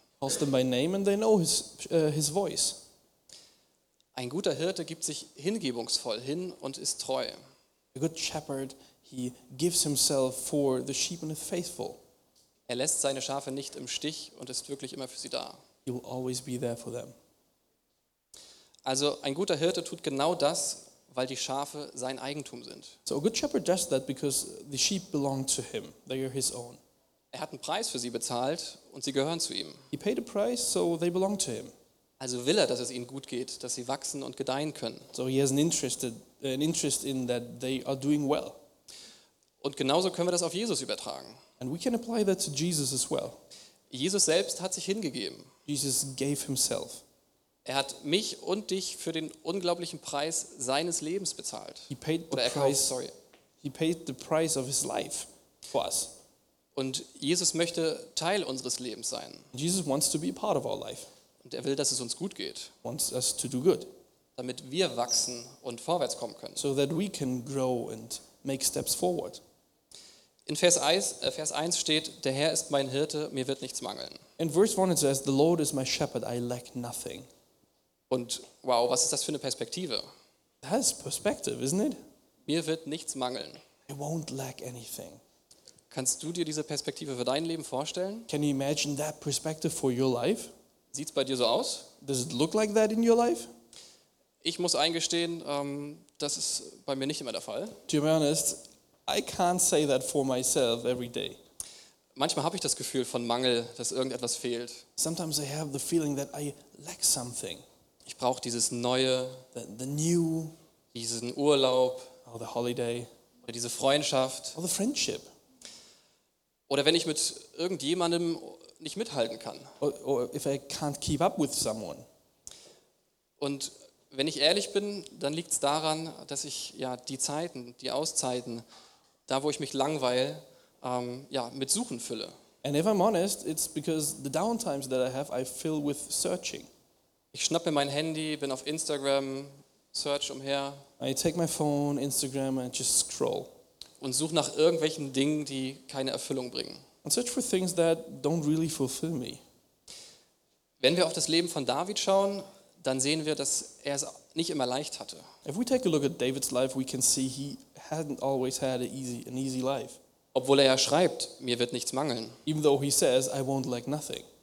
calls them by name, and they know his, uh, his voice. Ein guter Hirte gibt sich hingebungsvoll hin und ist treu. A good shepherd, he gives himself for the sheep and is faithful. Er lässt seine Schafe nicht im Stich und ist wirklich immer für sie da. He will always be there for them. Also ein guter Hirte tut genau das, weil die Schafe sein Eigentum sind. So a good shepherd does that because the sheep belong to him. They are his own. Er hat einen Preis für sie bezahlt und sie gehören zu ihm. He paid a price, so they belong to him. Also will er, dass es ihnen gut geht, dass sie wachsen und gedeihen können. So he has an interest, an interest in that they are doing well. Und genauso können wir das auf Jesus übertragen. And we can apply that to Jesus as well. Jesus selbst hat sich hingegeben. Jesus gave himself. Er hat mich und dich für den unglaublichen Preis seines Lebens bezahlt. He paid the Oder erkauft, price. sorry. He paid the price of his life for us. Und Jesus möchte Teil unseres Lebens sein. Jesus wants to be a part of our life. Und er will, dass es uns gut geht, Wants us to do good, damit wir wachsen und vorwärts kommen können. so that we can grow and make steps forward. In Vers 1, äh, Vers 1 steht, der Herr ist mein Hirte, mir wird nichts mangeln. In verse one, it says, "The Lord is my shepherd; I lack nothing." Und wow, was ist das für eine Perspektive? That is perspective, isn't it? Mir wird nichts mangeln. I won't lack anything. Kannst du dir diese Perspektive für dein Leben vorstellen? Can you imagine that perspective for your life? Sieht es bei dir so aus? Does it look like that in your life? Ich muss eingestehen, ähm, das ist bei mir nicht immer der Fall. To be honest, I can't say that for myself every day. Manchmal habe ich das Gefühl von Mangel, dass irgendetwas fehlt. Sometimes I have the feeling that I lack something. Ich brauche dieses Neue, The, the new, diesen Urlaub or the holiday, oder diese Freundschaft. or the friendship, Oder wenn ich mit irgendjemandem nicht mithalten kann. or, or if I can't keep up with someone. Und wenn ich ehrlich bin, dann liegt es daran, dass ich ja die Zeiten, die Auszeiten, da wo ich mich langweile, ähm, ja, mit Suchen fülle. And if I'm honest, it's because the downtimes that I have, I fill with searching. Ich schnappe mein Handy, bin auf Instagram, search umher I take my phone, Instagram, and just scroll und suche nach irgendwelchen Dingen, die keine Erfüllung bringen. and search for things that don't really fulfill me. Wenn wir auf das Leben von David schauen, dann sehen wir, dass er es nicht immer leicht hatte. If we take a look at David's life, we can see he hadn't always had an easy, an easy life. Obwohl er ja schreibt, mir wird nichts mangeln. Even though he says, I won't lack nothing.